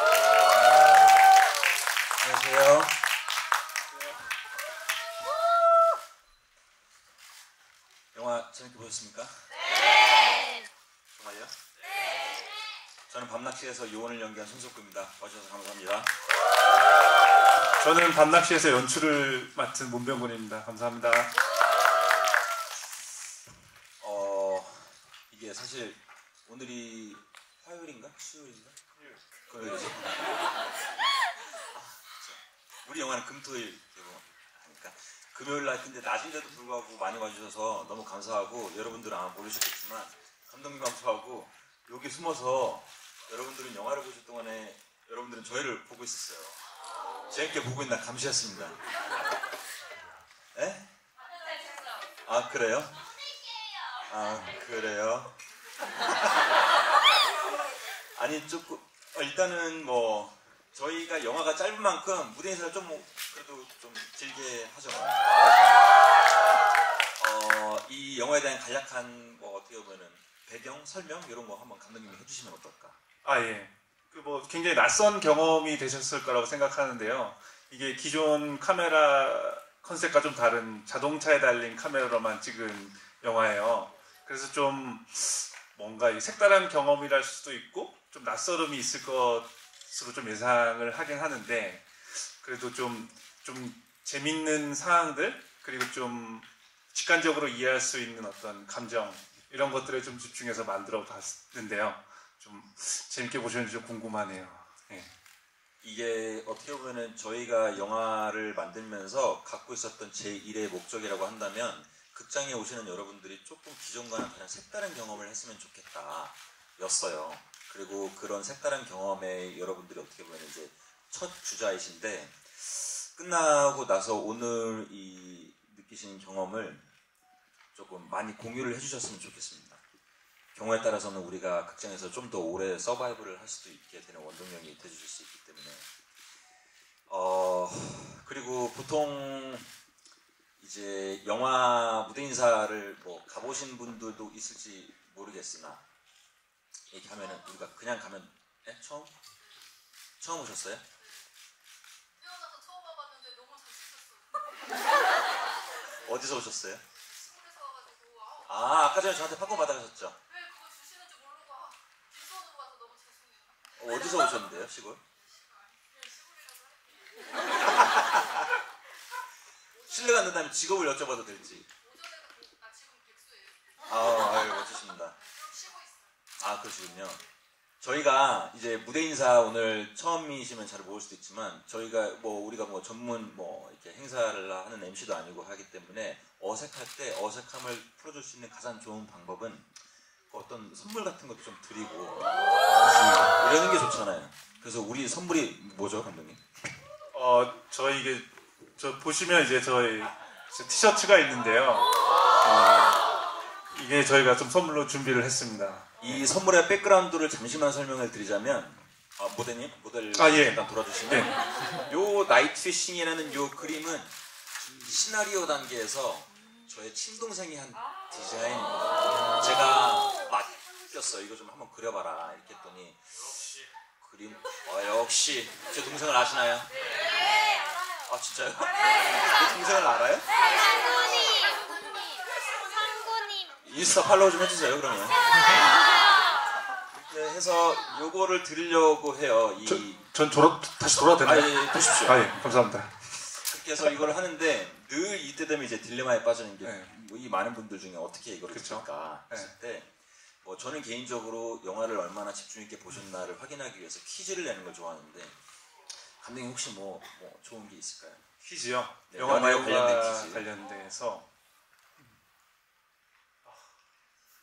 오셨습니까? 네. 정말요? 네. 저는 밤낚시에서 요원을 연기한 손석구입니다. 와주셔서 감사합니다. 저는 밤낚시에서 연출을 맡은 문병군입니다. 감사합니다. 어 이게 사실 오늘이 화요일인가? 수요일인가? 금요일이죠. 아, 그렇죠. 우리 영화는 금토일 개봉하니까 금요일 날 근데 낮인데도 불구하고 많이 와주셔서 너무 감사하고 여러분들은 아마 모르셨겠지만 감독님 감사하고 여기 숨어서 여러분들은 영화를 보실 동안에 여러분들은 저희를 보고 있었어요. 재밌게 보고 있나 감시했습니다. 에? 아 그래요? 아 그래요? 아니 조금 어, 일단은 뭐 저희가 영화가 짧은 만큼 무대 인사를 좀 그래도 좀 길게 하죠. 어, 이 영화에 대한 간략한 뭐 어떻게 보면은 배경 설명 이런 거 한번 감독님이 해주시면 어떨까? 아 예. 그 뭐 굉장히 낯선 경험이 되셨을 거라고 생각하는데요. 이게 기존 카메라 컨셉과 좀 다른 자동차에 달린 카메라로만 찍은 영화예요. 그래서 좀 뭔가 이 색다른 경험이랄 수도 있고 좀 낯설음이 있을 것으로 좀 예상을 하긴 하는데 그래도 좀 좀 재밌는 상황들 그리고 좀 직관적으로 이해할 수 있는 어떤 감정 이런 것들에 좀 집중해서 만들어 봤는데요. 좀 재밌게 보셨는지 좀 궁금하네요. 예. 이게 어떻게 보면은 저희가 영화를 만들면서 갖고 있었던 제1의 목적이라고 한다면 극장에 오시는 여러분들이 조금 기존과는 그냥 색다른 경험을 했으면 좋겠다 였어요. 그리고 그런 색다른 경험에 여러분들이 어떻게 보면 이제 첫 주자이신데 끝나고 나서 오늘 이 느끼신 경험을 조금 많이 공유를 해주셨으면 좋겠습니다. 경우에 따라서는 우리가 극장에서 좀 더 오래 서바이벌을 할 수도 있게 되는 원동력이 돼주실 수 있기 때문에 어 그리고 보통 이제 영화 무대 인사를 뭐 가보신 분들도 있을지 모르겠으나 얘기하면은 우리가 그냥 가면 예? 처음 처음 오셨어요? 태어나서 처음 와봤는데 너무 잘생겼 어. 어디서 오셨어요? 아 아까 전에 저한테 팝콘 받아가셨죠? 왜 그거 주시는지 모르고 아, 빈손으로 와서 너무 죄송해요. 어, 어디서 오셨는데요 시골? 네, 실례가 안 된다면 직업을 여쭤봐도 될지 오전에 아 지금 백수예요. 아 아유 멋지십니다 있어요. 아 그러시군요. 저희가 이제 무대 인사 오늘 처음이시면 잘 모를 수도 있지만 저희가 뭐 우리가 뭐 전문 뭐 이렇게 행사를 하는 MC도 아니고 하기 때문에 어색할 때 어색함을 풀어줄 수 있는 가장 좋은 방법은 그 어떤 선물 같은 것도 좀 드리고 이러는 게 좋잖아요. 그래서 우리 선물이 뭐죠 감독님? 어, 저희 이게 저 보시면 이제 저희 저 티셔츠가 있는데요. 어, 이게 저희가 좀 선물로 준비를 했습니다. 이 선물의 백그라운드를 잠시만 설명을 드리자면 아, 모델님 모델 아, 예. 잠깐 돌아주시면 요 나이트피싱이라는 요 그림은 시나리오 단계에서 저의 친동생이 한 디자인입니다. 제가 맡겼어요. 이거 좀 한번 그려봐라 이렇게 했더니 그림 어, 역시 제 동생을 아시나요? 네아 진짜요? 제 동생을 알아요? 상군이 인스타 팔로우 좀 해주세요 그러면 이렇게 해서 요거를 드리려고 해요 이 저, 전 돌아, 다시 돌아도 아, 되나요? 예, 예, 보십시오. 아, 예, 감사합니다. 그렇게 해서 이걸 하는데 늘 이때 되면 이제 딜레마에 빠지는 게이 네. 많은 분들 중에 어떻게 이걸. 했을까 네. 했을 때 뭐 저는 개인적으로 영화를 얼마나 집중 있게 보셨나를 확인하기 위해서 퀴즈를 내는 걸 좋아하는데 감독님 혹시 뭐, 뭐 좋은 게 있을까요? 퀴즈요. 네, 영화 영화에 내용과 관련된 퀴즈. 관련돼서 아,